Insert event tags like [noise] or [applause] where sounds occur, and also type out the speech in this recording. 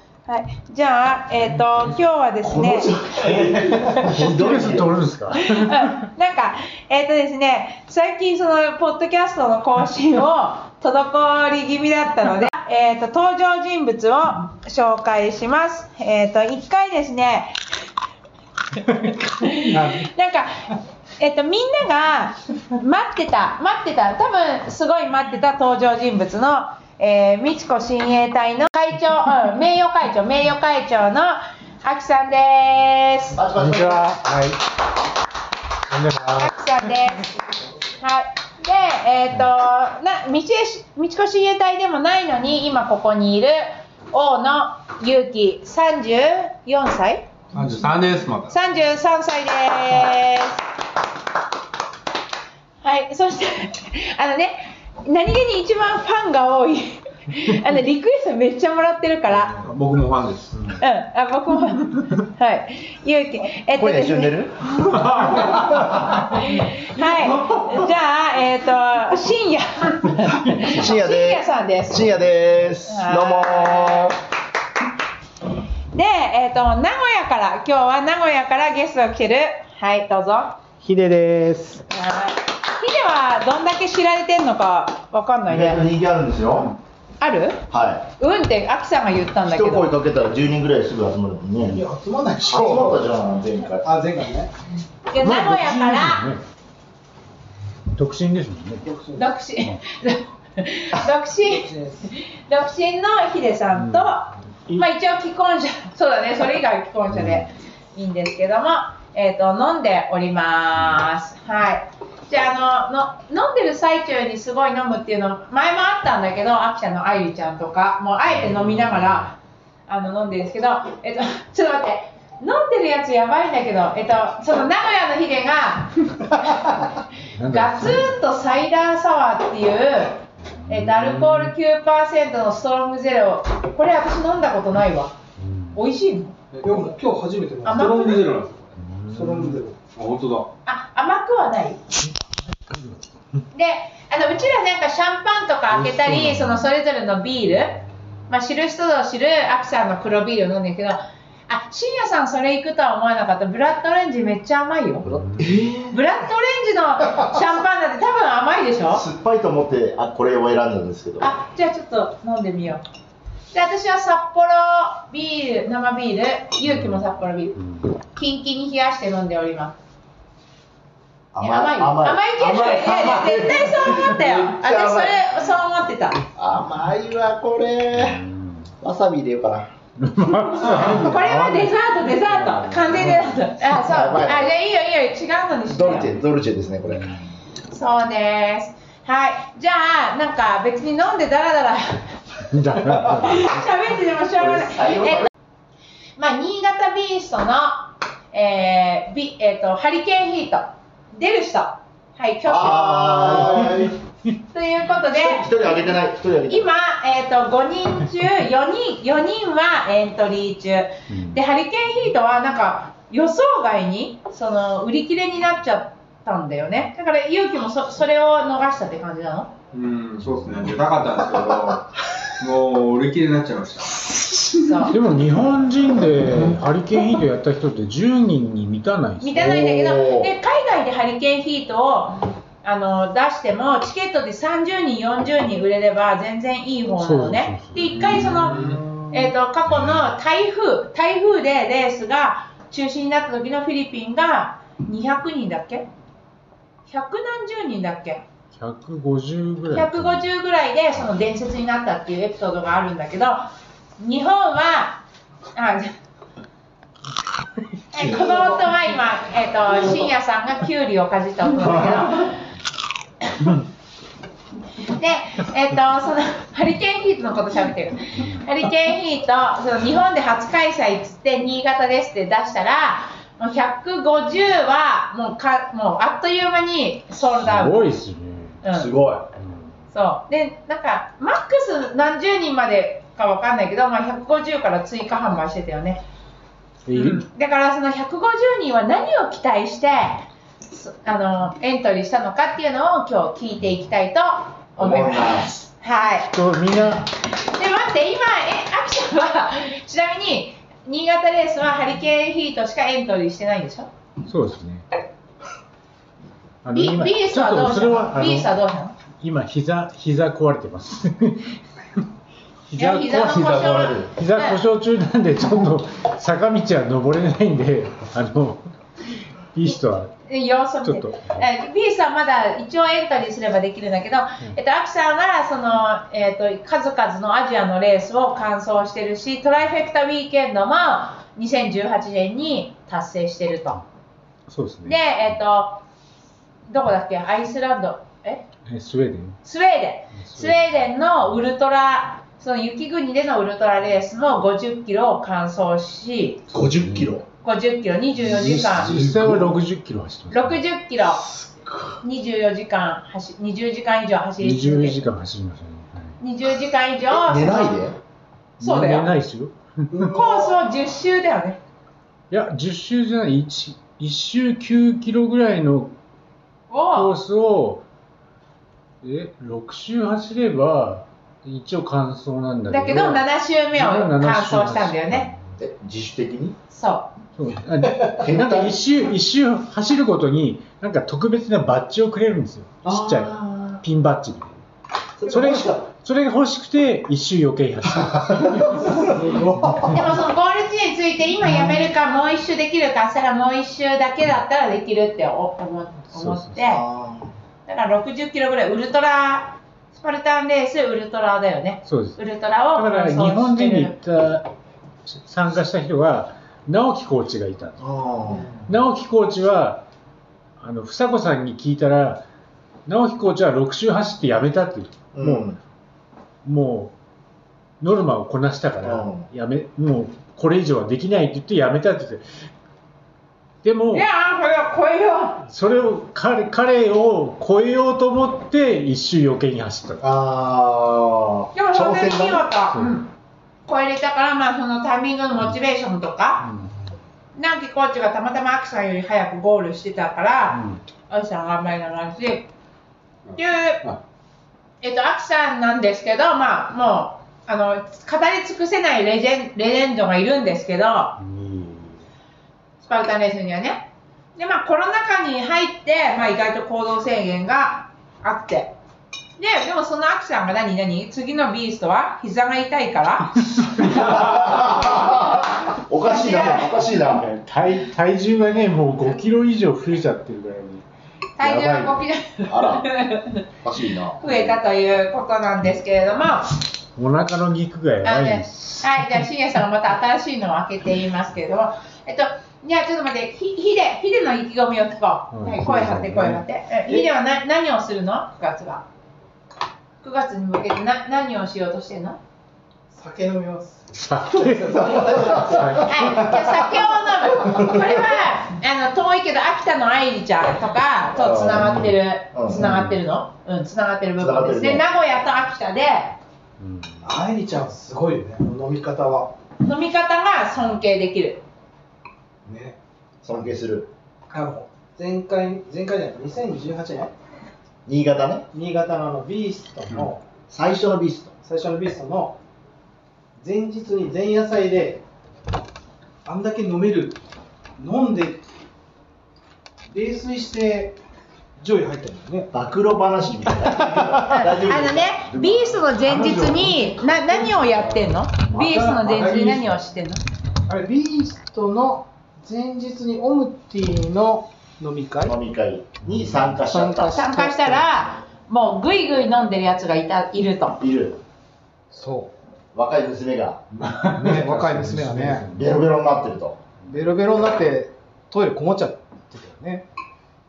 はい。じゃあ、えっ、と、今日はですね。ひどいです撮るんですうかんなんか、えっ、とですね、最近その、ポッドキャストの更新を滞り気味だったので、えっ、と、登場人物を紹介します。えっ、と、一回ですね、なんか、えっと、みんなが待ってた、待ってた、多分すごい待ってた登場人物の、えー、美智子親衛隊の会長、うん名誉会長、名誉会長のあきさんです。あこんにちは。はい。こんにちは。きさんです。はい。で、えっ、と、な、道枝し美智子親衛隊でもないのに、今ここにいる王の勇気、34歳三十三ですまだ。三十三歳です。はい、そして、あのね、何気に一番ファンが多い。あのリクエストめっちゃもらってるから。僕もファンです。うん、あ、僕 [laughs] も。はい、勇気、えっと声で一す緒にね出。 [laughs] るはい、じゃあ、えっ、と、深夜。 [laughs] 深夜深で夜さんですす。深夜ですはい。どうもで、えっ、と、名古屋から、今日は名古屋からゲストが来てる。はい、どうぞ。ヒデです。ヒデはどんだけ知られてんのか、わかんない意外とね。人気あるんですよ。ある。はうんってアキさんが言ったんい。だ一け声どかけたら10人ぐらいすぐ集まるもんね。集まんないで集まったじゃん、前回。あ前回ね。いや名古屋から独身ですもんね。独 [laughs] 身独身独身のヒデさんと、まあ一応既婚者そうだねそれ以外は既婚者でいいんですけども、えっ、と飲んでおりますはいじゃああのの飲んでる最中にすごい飲むっていうの前もあったんだけどあきちゃんのあゆりちゃんとかもうあえて飲みながらあの飲んでるんですけど、えっと、 [laughs] ちょっと待って飲んでるやつやばいんだけど、えっと、その名古屋のヒデがガツンとサイダーサワーっていう、えっと、アルコール9%のストロングゼロこれ私飲んだことないわ美味しいのいやもう今日初めて飲んだ甘くないゼロなんですよ。ストロングゼロあ本当あ甘くはないであのうちらなんかシャンパンとか開けたりそのそれぞれのビール、まあ、知る人ぞ知るアキさんの黒ビールを飲んでるけどあ深夜さんそれ行くとは思わなかったブラッドオレンジめっちゃ甘いよブラッドオレンジのシャンパンなんて多分甘いでしょ酸っぱいと思って、あ、これを選んだんですけど。あじゃあちょっと飲んでみようで私は札幌ビール生ビール勇気も札幌ビール、キンキンに冷やして飲んでおります甘い。甘い甘い。甘いけどいやいや絶対そう思ったよめっちゃ甘い私それそう思ってた甘いわ、これ。わさび入れようかな。これはデザートデザート完全デザートあそうあやばいじゃあいいよいいよ違うのにしてドルチよェ、ドルチェですね、これ。そうですはいじゃあなんか別に飲んでダラダラじゃあ、喋っててもしょうがないえっとまあ、新潟ビーストの、えービえー、とハリケーンヒート出る人はい挙あー手ということで一人あげてない、一人あげてない。今、えー、と5人中4人4人はエントリー中でハリケーンヒートはなんか予想外にその売り切れになっちゃったんだよねだから勇気もそそれを逃したって感じなのだ。うんそうですね出たかったんですけどもう売り切れになっちゃいました。そうでも日本人でハリケーンヒートやった人って10人に満たないです満たないんだけどおーで海外でハリケーンヒートをあの出してもチケットで30人40人売れれば全然いい方なのねそうそうそうで一回その、えー、と過去の台風台風でレースが中止になった時のフィリピンが200人だっけ百何十人だっけ150ぐらい。 150ぐらいでその伝説になったっていうエピソードがあるんだけど日本はあじゃえこの夫は今、えっと深夜さんがキュウリをかじった音だけどで、えっとそのハリケーンヒートのこと喋ってるハリケーンヒートその日本で初開催っつって新潟ですって出したらもう150はもうかもうあっという間にソールダウすンごいっすね。うんごい。そうでなんかマックス何十人までかわかんないけど、まあ、150から追加販売してたよね、えだからその150人は何を期待してそあのエントリーしたのかっていうのを今日聞いていきたいと思いますはいとみんでな、待って今えアキちゃんは、 [laughs] ちなみに、新潟レースはハリケーンヒートしかエントリーしてないんでしょそうですね。あのビ今ビースはどうちょっしとそたれはあののビースはどうしたの今膝膝壊れてます。 [laughs] いや膝の故障壊れる膝故障中なんでちょっと坂道は登れないんであのビーストはえ様子を見てちょっとえ B さんまだ一応エントリーすればできるんだけど、えっと、アキさんがその、えっと、数々のアジアのレースを完走してるしトライフェクタウィーケンドも2018年に達成してるとそうですでね。えっとどこだっけアイスランドええスウェーデン。スウェーデンスウェーデンのウルトラその雪国でのウルトラレースの50キロを完走し50キロ。 50キロ24時間実際は60キロ走ってます。 60キロ24時間走20時間以上走り続け20る時間走りましたね。はい20時間以上寝ないで。そうだ寝なよいですよ。コースを10周だよねいや、10周じゃない、1, 一周9キロぐらいのコをースを、え、6周走れば、一応完走なんだだけけど、ど7周目を完走したんだよね。え自主的にそうそうあなんか一周、一周走るごとに、なんか特別なバッジをくれるんですよ。ちっちゃゃい。ピンバッジみたいな。そそれれが欲しかっそれが欲しくて、一周余計 [laughs] 走でもそのゴール地について今やめるかもう一周できるかしたらもう一周だけだったらできるってお思思そうそうっそうてただから60キロぐらいウルトラスパルタンレースウルトラだよねる。そうです。ウルトラをだから完日走本して人に行るった参加した人が直樹コーチがいたんですあ直樹コーチはあの房子さんに聞いたら直樹コーチは6周走ってやめたっていうあ。ももうノルマをこなしたから、うんやめもうこれ以上はできないって言ってやめたって言ってでもいやーこれは超えようそれを彼彼を超えようと思って1周余計に走ったう。ああ。でもそんなに見事、そううん、超えれたから、まあ、そのタイミングのモチベーションとか、うん直樹コーチがたまたまアキさんより早くゴールしてたから、うんアキさん頑張りながらし、で、あえっと、アキさんなんですけど、まあ、もう、あの、語り尽くせないレジェンレジェンドがいるんですけど、スパルタンレースにはね。で、まあコロナ禍に入って、まあ意外と行動制限があって。で、でもそのアキさんが何何次のビーストは膝が痛いから。おかしいな、おかしいな。体体重がねもう5キロ以上増えちゃってるからね体重が5キあら。おかしいな。ロ増えたと [laughs] いうことなんですけれども、あお腹の肉がやのばいんね、ですはい、じゃあ、信也さんがまた新しいのを開けていますけれども、えっと、じゃあちょっと待って、ひひで、ひでの意気込みを聞こう。うんはい、声張って、声張って。えひではな何をするの ?9 月は。9月に向けてな何をしようとしてるの酒飲みます。酒はい、じゃあ酒を飲む。これはあの遠いけど秋田の愛理ちゃんとかとつながってるうん、つながってるの？うん、つながってる部分ですね。つな名古屋と秋田でうん愛理ちゃんすごいよね。飲み方は。飲み方が尊敬できる。ね。尊敬する。あの前回前回じゃない2018年新潟ね。新潟のあのビーストの、最初のビスト。最初のビーストの前日に前夜祭であんだけ飲める飲んで泥酔して上位入ったんだよね。暴露話みたいな。 [laughs] あ大丈夫のね、ビーストの前日にな何をやってんの？ビーストの前日に何をしてんの？あれビーストの前日にオムティーの飲み会。飲み会に参加しちゃっ参た。参加したらもうぐいぐい飲んでるやつがいたいると。いる。そ若い娘がう。ね、若い娘がね。ベロベロになってると。ベロベロになってトイレこもっちゃってたよね。